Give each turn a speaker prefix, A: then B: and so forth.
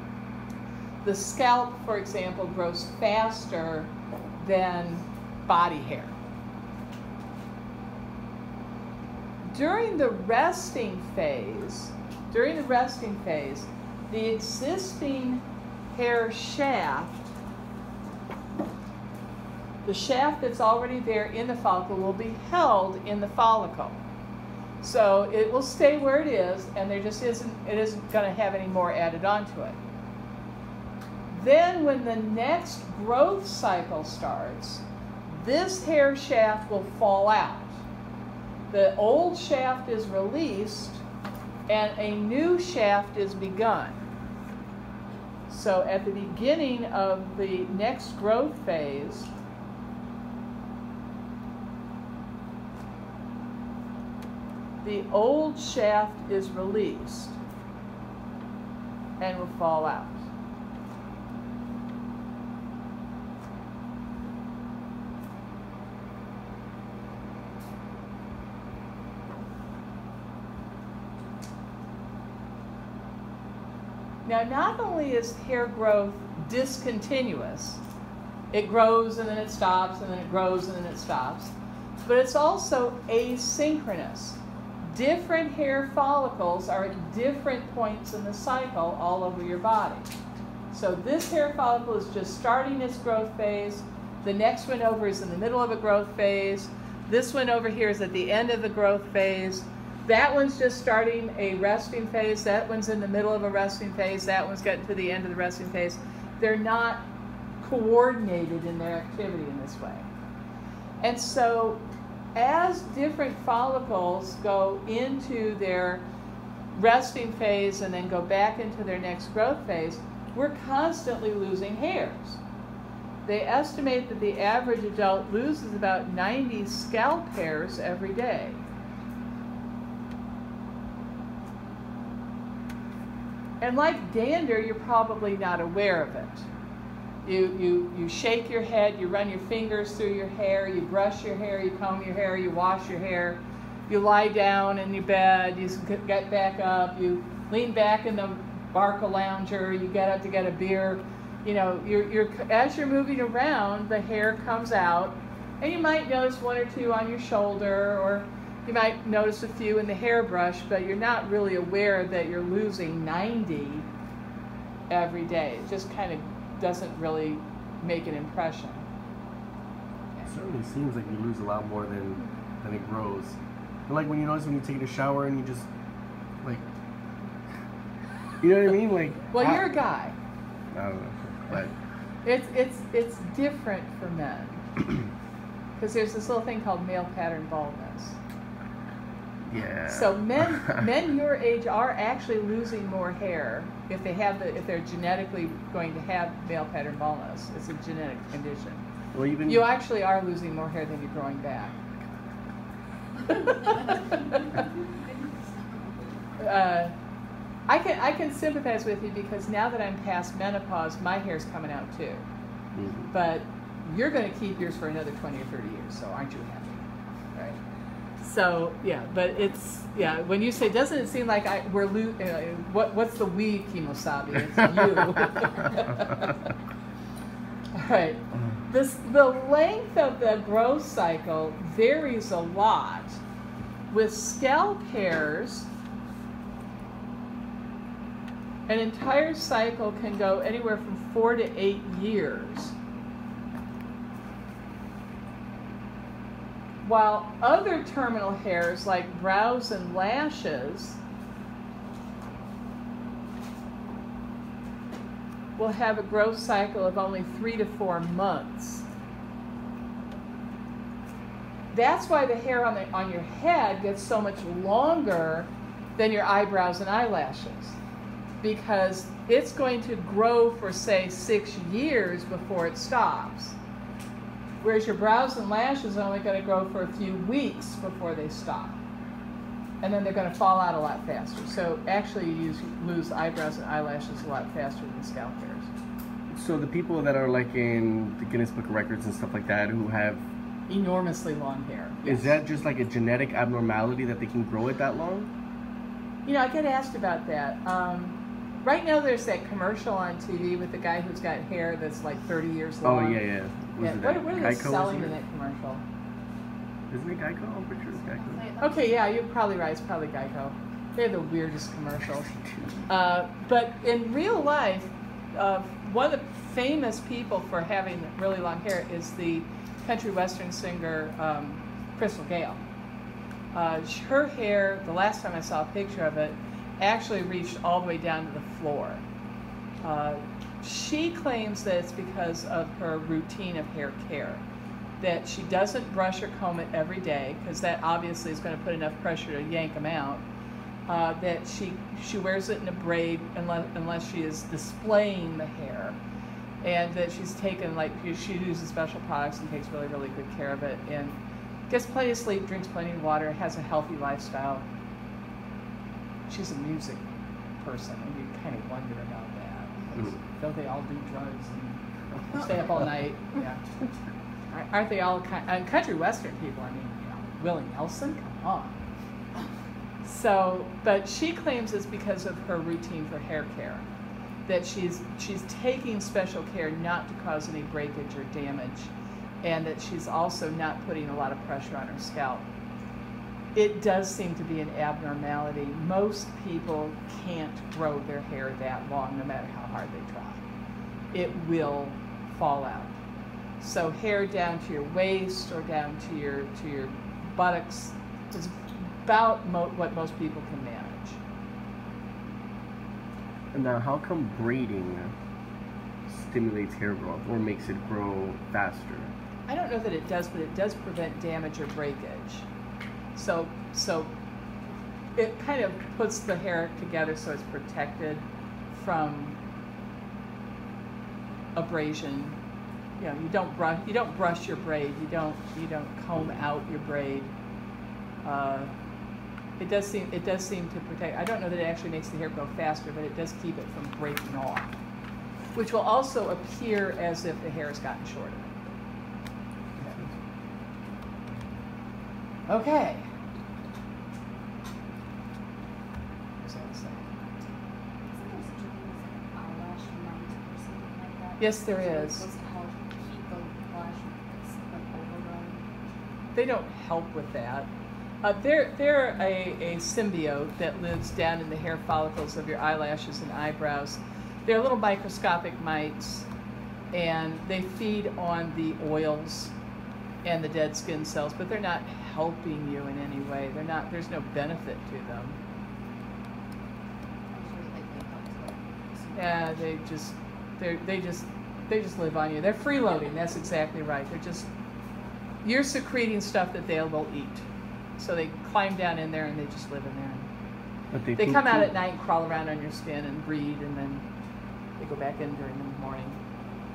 A: The scalp, for example, grows faster than body hair. During the resting phase, during the resting phase, the existing hair shaft the shaft that's already there in the follicle will be held in the follicle. So it will stay where it is, and there just isn't, it isn't going to have any more added onto it. Then when the next growth cycle starts, this hair shaft will fall out. The old shaft is released, and a new shaft is begun. So at the beginning of the next growth phase, the old shaft is released and will fall out. Now, not only is hair growth discontinuous, it grows and then it stops and then it grows and then it stops, but it's also asynchronous different hair follicles are at different points in the cycle all over your body. So this hair follicle is just starting its growth phase. The next one over is in the middle of a growth phase. This one over here is at the end of the growth phase. That one's just starting a resting phase. That one's in the middle of a resting phase. That one's getting to the end of the resting phase. They're not coordinated in their activity in this way. And so as different follicles go into their resting phase and then go back into their next growth phase, we're constantly losing hairs. they estimate that the average adult loses about 90 scalp hairs every day. And like dander, you're probably not aware of it. You, you, you shake your head, you run your fingers through your hair, you brush your hair, you comb your hair, you wash your hair, you lie down in your bed, you get back up, you lean back in the Barcalounger, you get up to get a beer. You know, you're, you're, as you're moving around, the hair comes out, and you might notice one or two on your shoulder, or you might notice a few in the hairbrush, but you're not really aware that you're losing 90 every day. It just kind of doesn't really make an impression.
B: It certainly seems like you lose a lot more than than it grows. Like when you notice when you take a shower and you just like you know what I mean? Like
A: Well,
B: I,
A: you're a guy.
B: I don't know. But
A: It's it's it's different for men because there's this little thing called male pattern baldness.
B: Yeah.
A: So men men your age are actually losing more hair if they have the if they're genetically going to have male pattern baldness. It's a genetic condition.
B: well even
A: You actually are losing more hair than you're growing back. uh, I can I can sympathize with you because now that I'm past menopause, my hair's coming out too.
B: Mhm.
A: But you're going to keep yours for another 20 or 30 years, so aren't you happy? So yeah, but it's yeah. When you say, doesn't it seem like I we're lo- uh, what what's the we Kimosabi? It's you. All right. This the length of the growth cycle varies a lot. With scalp hairs, an entire cycle can go anywhere from four to eight years. While other terminal hairs like brows and lashes will have a growth cycle of only three to four months. That's why the hair on, the, on your head gets so much longer than your eyebrows and eyelashes because it's going to grow for, say, six years before it stops. Whereas your brows and lashes are only going to grow for a few weeks before they stop. And then they're going to fall out a lot faster. So actually, you use, lose eyebrows and eyelashes a lot faster than scalp hairs.
B: So the people that are like in the Guinness Book of Records and stuff like that who have
A: Enormously long hair.
B: is that just like a genetic abnormality that they can grow it that long?
A: You know, I get asked about that. Um, right now, there's that commercial on TV with the guy who's got hair that's like 30 years
B: Oh
A: long.
B: yeah, yeah. Was
A: Yeah,
B: it
A: What,
B: that
A: what are they
B: Geico,
A: selling
B: isn't
A: in
B: it?
A: that commercial?
B: Isn't it Geico? I'm pretty sure it's Geico.
A: Okay, yeah, you're probably right. It's probably Geico. They have the weirdest commercials. Uh, but in real life, uh, one of the famous people for having really long hair is the country western singer um, Crystal Gayle. Uh, her hair, the last time I saw a picture of it, actually reached all the way down to the floor. Uh, she claims that it's because of her routine of hair care. That she doesn't brush or comb it every day, because that obviously is going to put enough pressure to yank them out. Uh, that she she wears it in a braid unless, unless she is displaying the hair, and that she's taken like she uses special products and takes really really good care of it, and gets plenty of sleep, drinks plenty of water, has a healthy lifestyle. She's a music person, and you kind of wonder about.
B: Mm.
A: Don't they all do drugs and oh. stay up all night? Yeah. Aren't- Aren't they all kind, and uh, country western people? I mean, you know, Willie Nelson, come on. So, but she claims it's because of her routine for hair care, that she's she's taking special care not to cause any breakage or damage, and that she's also not putting a lot of pressure on her scalp. It does seem to be an abnormality. Most people can't grow their hair that long, no matter how hard they try. It will fall out. So hair down to your waist or down to your to your buttocks is about mo- what most people can manage.
B: And now, how come braiding stimulates hair growth or makes it grow faster?
A: I don't know that it does, but it does prevent damage or breakage. So so it kind of puts the hair together so it's protected from abrasion you know, you don't brush, you don't brush your braid, you don't, you don't comb out your braid. Uh, it does seem, it does seem to protect, I don't know that it actually makes the hair grow faster, but it does keep it from breaking off, which will also appear as if the hair has gotten shorter. Okay. What's that saying?
C: Isn't there such a thing as like an eyelash mite or something like that?
A: Yes, there is.
C: It's supposed to help keep the lash that's like overgrown.
A: They don't help with that. Uh, they're they're a, a symbiote that lives down in the hair follicles of your eyelashes and eyebrows. They're little microscopic mites, and they feed on the oils and the dead skin cells, but they're not helping you in any way. They're not. There's no benefit to them.
C: Actually, like they help to like.
A: Yeah, they just they they just they just live on you. They're freeloading. That's exactly right. They're just you're secreting stuff that they will eat. So they climb down in there and they just live in there.
B: But they,
A: They come out at night and crawl around on your skin and breed, and then they go back in during the morning.